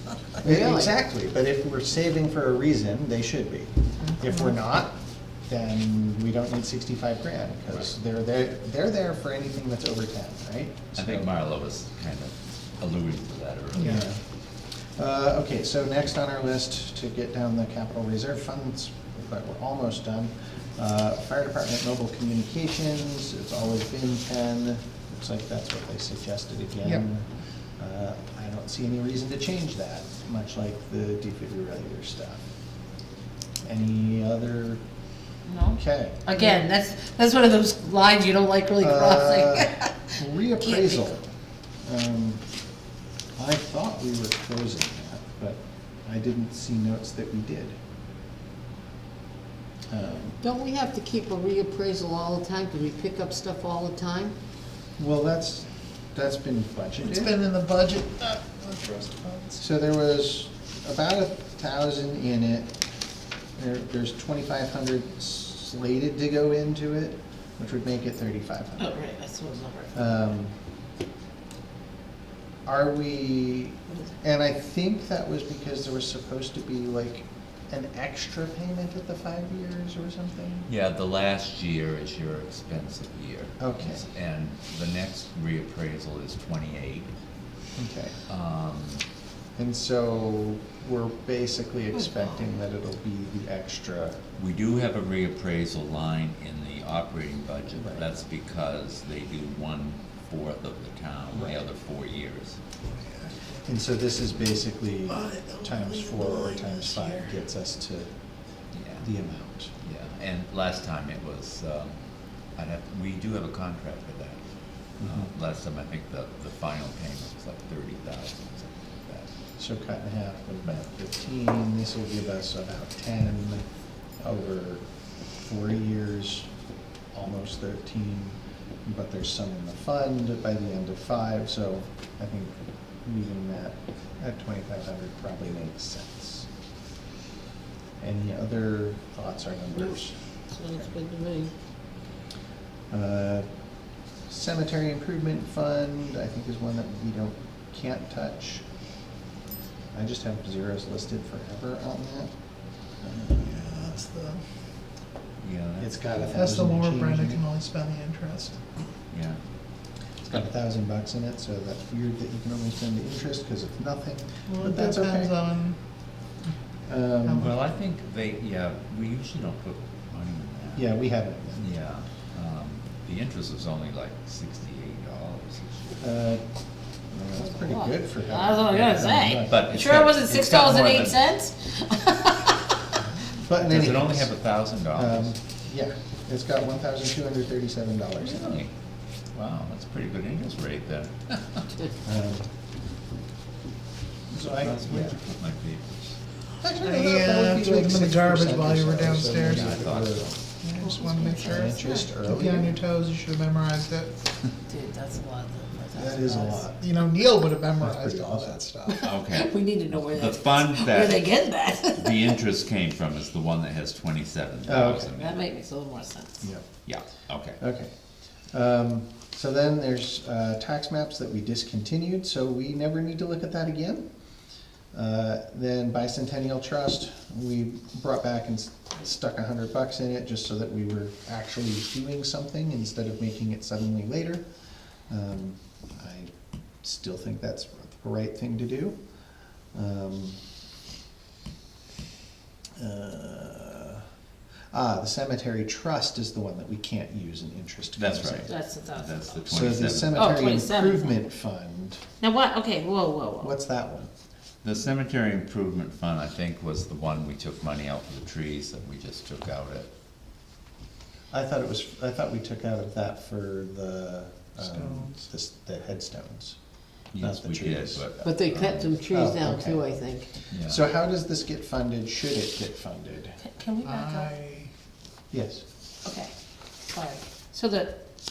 Really? E, Exactly, but if we're saving for a reason, they should be. If we're not, then we don't need sixty-five grand, because they're there, they're there for anything that's over ten, right? I think So- Marla was kind of alluding to that earlier. Yeah. Uh, Okay, so next on our list to get down the capital reserve funds, but we're almost done. Uh, Fire Department Mobile Communications, it's always been ten, looks like that's what they suggested again. Uh, I don't see any reason to change that, much like the defibrillator stuff. Any other, No? okay. Again, that's, that's one of those lines you don't like really crossing. Uh, Reappraisal. Um, I thought we were closing that, but I didn't see notes that we did. Um, Don't we have to keep a reappraisal all the time? Do we pick up stuff all the time? Well, that's, that's been budgeted. It's been in the budget, not in the trust funds. So there was about a thousand in it. There, there's twenty-five hundred slated to go into it, which would make it thirty-five hundred. Oh, right, that's what I was over. Um, Are we, and I think that was because there was supposed to be like an extra payment at the five years or something? Yeah, the last year is your expensive year. Okay. And the next reappraisal is twenty-eight. Okay, Um, and so we're basically Oh, expecting that it'll be the extra, We do have a reappraisal line in the operating budget, Right. but that's because they do one-fourth of the town the Right. other four years. and so this is basically times four or times five gets us to the Yeah, amount. yeah, and last time it was, um, I'd have, we do have a contract for that. Mhm. Uh, Last time, I think the, the final payment was like thirty thousand, something like that. So cut in half would be about fifteen, this will give us about ten over four years, almost thirteen. But there's some in the fund by the end of five, so I think leaving that at twenty-five hundred probably makes sense. Any other thoughts or numbers? Sounds good to me. Uh, Cemetery Improvement Fund, I think is one that we don't, can't touch. I just have zeros listed forever on that. Yeah, that's the, Yeah, Uh, It's that's, got a that's the thousand lower and change Brenda in it. can only spend the interest. yeah. It's got a thousand bucks in it, so that's weird that you can only spend the interest because it's nothing, Well, but it that's okay. depends on, Um, how much- Well, I think they, yeah, we usually don't put money in that. Yeah, we haven't. Yeah, um, the interest is only like sixty-eight dollars. Uh, That's pretty good for I was that. what I was gonna say. But it's Sure got- it wasn't it's six got dollars and more than- eight cents? But in Does any it only case, have a thousand um, dollars? Yeah, it's got one thousand two hundred thirty-seven dollars in it. Really? Wow, that's a pretty good interest rate then. Um, So I, That's where yeah. you put my papers. Actually, I, that- that uh, would be threw like them in the 6% garbage while you were or so, so downstairs. maybe Yeah, I thought we're so. I just wanna make sure. on Interest Keep you on your earlier. toes, you should've memorized it. Dude, that's a lot. that's That is a lot. lot. You know, Neil would've That's memorized pretty all awesome. that stuff. Okay. We need to know where The that's, fund where they that get that. the interest came from is the one that has twenty-seven thousand. Oh, That makes a little more sense. Yep, Yeah, okay. Uh, okay. Um, so then there's, uh, tax maps that we discontinued, so we never need to look at that again. Uh, then bicentennial trust, we brought back and s- stuck a hundred bucks in it just so that we were actually doing something instead of making it suddenly later. Um, I still think that's the right thing to do. Um, uh, Ah, the cemetery trust is the one that we can't use in interest. That's comes in. right. That's a thousand That's the dollars. So the twenty-seven. Oh, cemetery 27. improvement fund, Now what, okay, whoa, whoa, whoa. what's that one? The cemetery improvement fund, I think, was the one we took money out for the trees that we just took out at I thought it was, I thought we took out of that for the, um, Stones. the, s- the headstones. not Yes, the we did, trees. but. But they cut some um, trees Oh, down too, I okay. think. yeah. So how does this get funded? Should it get funded? Can- Can we back up? I, Yes. Okay, sorry. So the,